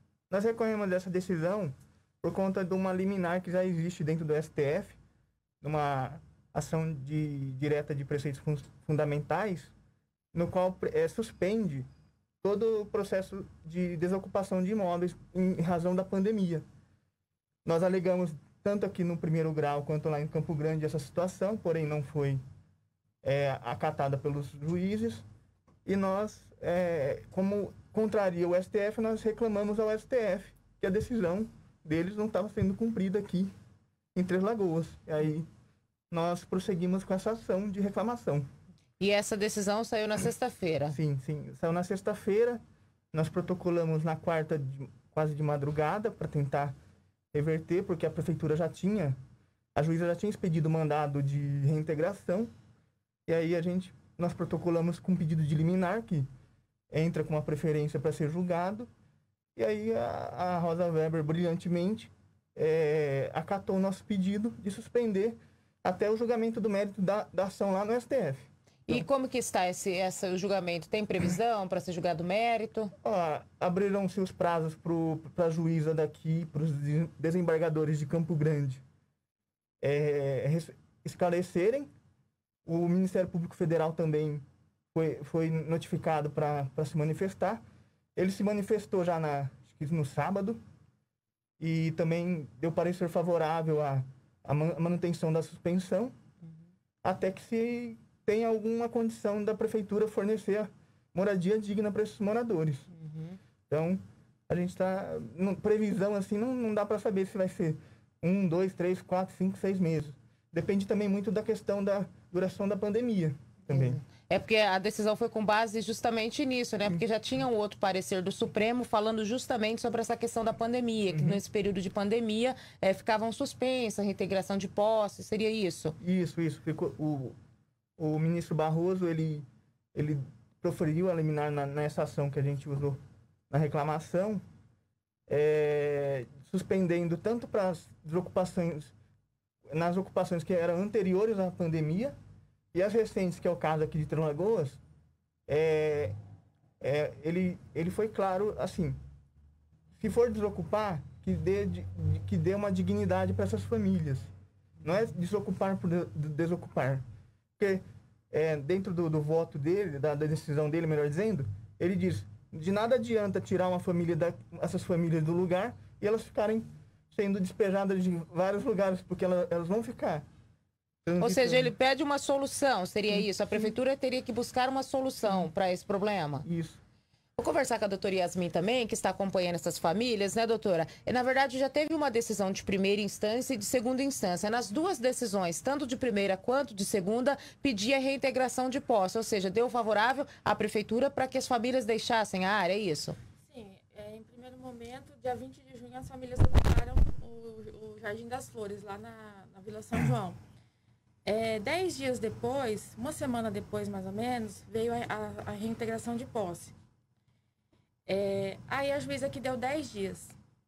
Nós recorremos dessa decisão por conta de uma liminar que já existe dentro do STF, numa ação de, direta de preceitos fundamentais, no qual é, suspende todo o processo de desocupação de imóveis em razão da pandemia. Nós alegamos tanto aqui no primeiro grau quanto lá em Campo Grande essa situação, porém não foi é, acatada pelos juízes. E nós, é, como contraria o STF, nós reclamamos ao STF que a decisão deles não estava sendo cumprida aqui em Três Lagoas. E aí nós prosseguimos com essa ação de reclamação. E essa decisão saiu na sexta-feira? Sim, sim. Saiu na sexta-feira. Nós protocolamos na quarta, de, quase de madrugada, para tentar reverter, porque a prefeitura já tinha, a juíza já tinha expedido mandado de reintegração, e aí a gente, nós protocolamos com pedido de liminar, que entra com uma preferência para ser julgado, e aí a, a Rosa Weber brilhantemente é, acatou o nosso pedido de suspender até o julgamento do mérito da, da ação lá no STF. E como que está esse, esse o julgamento? Tem previsão para ser julgado mérito? Abriram-se os prazos para a juíza daqui, para os desembargadores de Campo Grande é, esclarecerem. O Ministério Público Federal também foi, foi notificado para se manifestar. Ele se manifestou já na, acho que no sábado e também deu parecer favorável à, à manutenção da suspensão uhum. até que se tem alguma condição da prefeitura fornecer moradia digna para esses moradores. Uhum. Então, a gente está. Previsão assim, não, não dá para saber se vai ser um, dois, três, quatro, cinco, seis meses. Depende também muito da questão da duração da pandemia também. É porque a decisão foi com base justamente nisso, né? Porque já tinha um outro parecer do Supremo falando justamente sobre essa questão da pandemia, que uhum. nesse período de pandemia é, ficavam suspensas, reintegração de posse, seria isso? Isso, isso. Ficou, o, o ministro Barroso, ele, ele proferiu a liminar na, nessa ação que a gente usou na reclamação, é, suspendendo tanto para as ocupações, nas ocupações que eram anteriores à pandemia, e as recentes, que é o caso aqui de Trelagoas, é, é, ele, ele foi claro, assim, se for desocupar, que dê, que dê uma dignidade para essas famílias. Não é desocupar por desocupar. Porque é, dentro do, do, voto dele, da, da, decisão dele, melhor dizendo, ele diz: de nada adianta tirar uma família da, essas famílias do lugar e elas ficarem sendo despejadas de vários lugares, porque elas, elas vão ficar. Ou seja, ele pede uma solução, seria isso? A prefeitura teria que buscar uma solução para esse problema? Isso. Vou conversar com a doutora Yasmin também, que está acompanhando essas famílias, né, doutora? E, na verdade, já teve uma decisão de primeira instância e de segunda instância. Nas duas decisões, tanto de primeira quanto de segunda, pedia reintegração de posse, ou seja, deu favorável à prefeitura para que as famílias deixassem a área, é isso? Sim. É, em primeiro momento, dia 20 de junho, as famílias ocuparam o, o Jardim das Flores, lá na, na Vila São João. É, dez dias depois, uma semana depois, mais ou menos, veio a, a, a reintegração de posse. É, aí a juíza que deu 10 dias.